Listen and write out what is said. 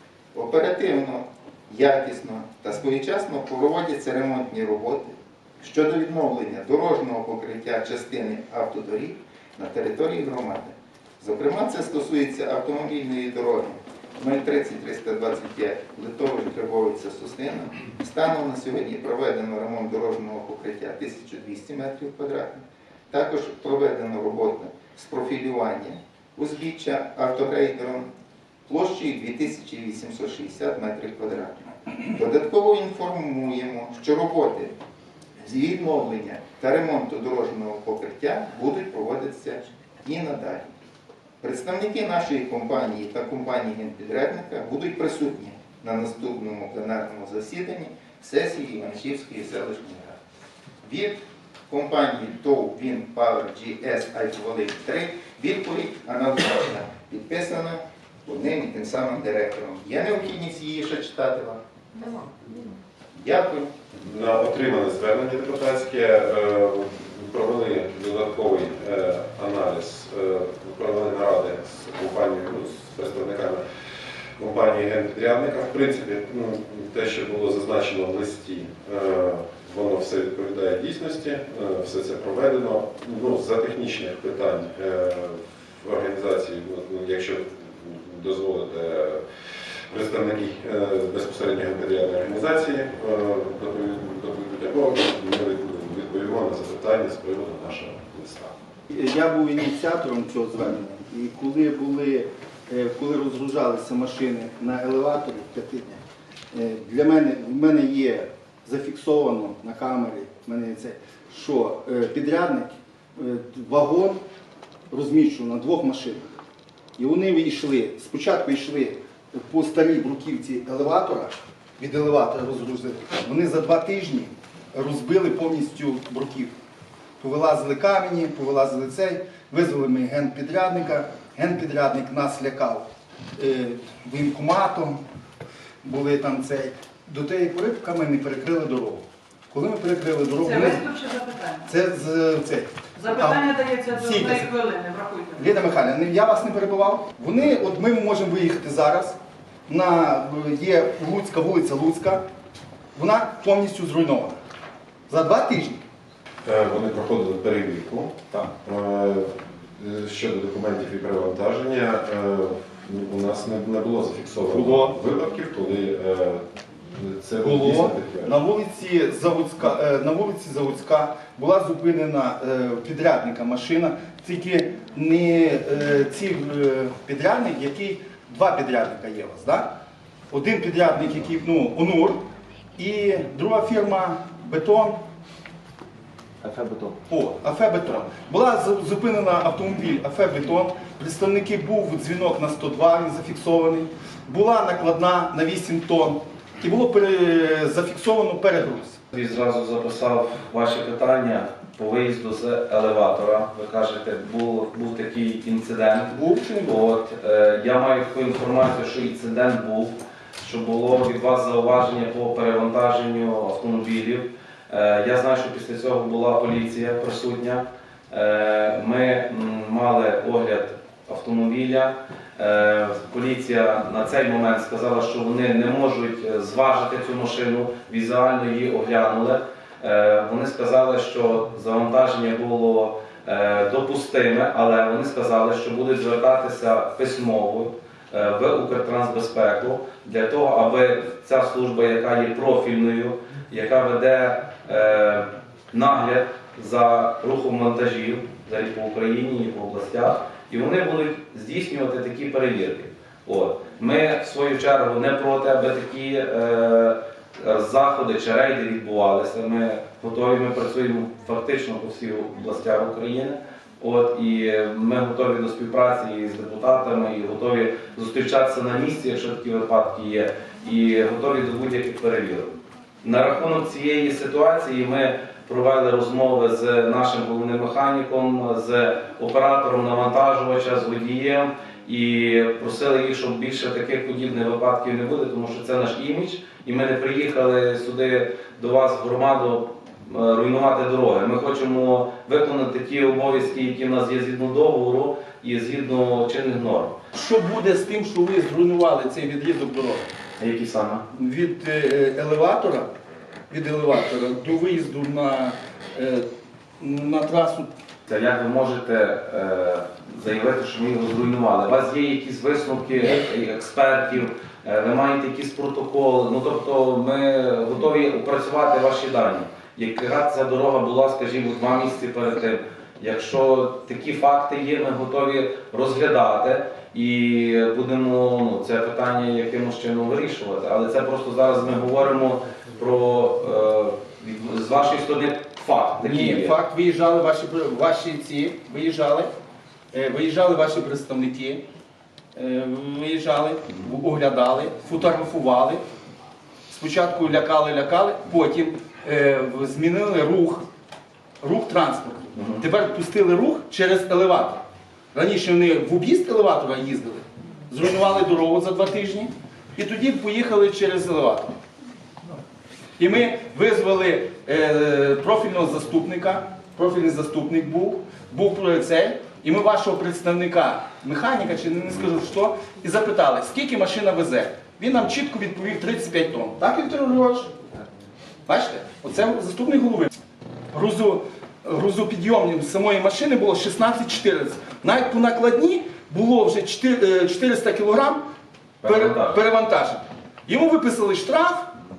оперативно, якісно та своєчасно проводяться ремонтні роботи щодо відновлення дорожнього покриття частини автодоріг на території громади. Зокрема, це стосується автомобільної дороги 030-325 Литович Грибовиця Сустина. Станом на сьогодні проведено ремонт дорожнього покриття 1200 метрів квадратних. Також проведено роботу з профілювання узбіччя автогрейдером площею 2860 метрів квадратних. Додатково інформуємо, що роботи з відновлення та ремонту дорожнього покриття будуть проводитися і надалі. Представники нашої компанії та компанії генпідрядника будуть присутні на наступному пленарному засіданні сесії Іваничівської селищної ради. Від компанії ТОВ Він Power GS Альфа-Волинь 3 відповідь аналогічна, підписана одним і тим самим директором. Є необхідність її ще читати вам? Дякую. На отримане звернення депутатське е, провели додатковий е, аналіз, е, провели наради з компанією, ну, з представниками компанії генпідрядника. В принципі, ну, те, що було зазначено в листі, воно все відповідає дійсності, все це проведено. Ну, за технічних питань в організації, ну, якщо дозволите, представники е, безпосередньо генпідрядної організації е, доповідь відповімо на запитання з приводу нашого листа. Я був ініціатором цього звернення, і коли були, е, коли розгружалися машини на елеваторі для мене в мене є зафіксовано на камері, в мене це, що підрядник вагон розміщував на двох машинах. І вони йшли, спочатку йшли по старій бруківці елеватора, від елеватора розгрузили. Вони за два тижні розбили повністю бруківку. Повилазили камені, повилазили цей, визвали ми генпідрядника. Генпідрядник нас лякав е, воєнкоматом, були там цей. До тієї пори, поки ми не перекрили дорогу. Коли ми перекрили дорогу, Це ми... запитання? це цей. Запитання дається до одної хвилини, врахуйте. Ліда Михайлівна, я вас не перебував. Вони, от ми можемо виїхати зараз. На є Луцька, вулиця Луцька. Вона повністю зруйнована. За два тижні. Е, Вони проходили перевірку Так. Е, щодо документів і перевантаження. е, У нас не, не було зафіксовано Було. випадків, коли е, це було на вулиці Заводська, е, на вулиці Заводська була зупинена е, підрядника машина. Тільки не е, ці е, підрядник, який два підрядника є у вас, да? Один підрядник, який ну, Онур, і друга фірма Бетон. О, Афе Бетон. Була з- зупинена автомобіль Афе Бетон. Представники був дзвінок на 102, він зафіксований. Була накладна на 8 тонн. І було зафіксовано перегруз. І зразу записав ваші питання по виїзду з елеватора. Ви кажете, був, був такий інцидент. Був чи не був? От е, я маю таку інформацію, що інцидент був, що було від вас зауваження по перевантаженню автомобілів. Е, я знаю, що після цього була поліція присутня. Е, ми мали огляд автомобіля. Е, Поліція на цей момент сказала, що вони не можуть е, зважити цю машину, візуально її оглянули. Е, Вони сказали, що завантаження було допустиме, але вони сказали, що будуть звертатися письмово в Укртрансбезпеку для того, аби ця служба, яка є профільною, яка веде нагляд за рухом вантажів по Україні і по областях, і вони будуть здійснювати такі перевірки. От. Ми, в свою чергу, не проти, аби такі е, заходи чи рейди відбувалися. Ми готові, ми працюємо фактично по всіх областях України. От, і ми готові до співпраці з депутатами, і готові зустрічатися на місці, якщо такі випадки є, і готові до будь-яких перевірок. На рахунок цієї ситуації ми провели розмови з нашим головним механіком, з оператором навантажувача, з водієм і просили їх, щоб більше таких подібних випадків не буде, тому що це наш імідж, і ми не приїхали сюди до вас в громаду е, руйнувати дороги. Ми хочемо виконати ті обов'язки, які в нас є згідно договору і згідно чинних норм. Що буде з тим, що ви зруйнували цей відрізок дороги? Які саме? Від е, елеватора, від елеватора до виїзду на, е, на трасу Це як ви можете е, заявити, що ми його зруйнували? У вас є якісь висновки експертів, е, ви маєте якісь протоколи. Ну тобто ми готові опрацювати ваші дані. Яка ця дорога була, скажімо, два місяці перед тим. Якщо такі факти є, ми готові розглядати і будемо ну, це питання якимось чином вирішувати. Але це просто зараз ми говоримо про е, з вашої сторони факт. такий Ні, є. факт, виїжджали ваші, ваші ці, виїжджали, е, виїжджали ваші представники, е, виїжджали, оглядали, фотографували. Спочатку лякали, лякали, потім е, змінили рух, рух транспорту. Тепер пустили рух через елеватор. Раніше вони в об'їзд елеватора їздили, зруйнували дорогу за два тижні і тоді поїхали через елеватор. І ми визвали е, профільного заступника, профільний заступник був, був про цей, і ми вашого представника, механіка, чи не скажу що, і запитали, скільки машина везе. Він нам чітко відповів 35 тонн. Так, Віктор Григорович? Бачите? Оце заступник голови. Грузу, грузопідйомів самої машини було 16-14. Навіть по накладні було вже 4 е, 400 кілограм перевантажень. Йому виписали штраф,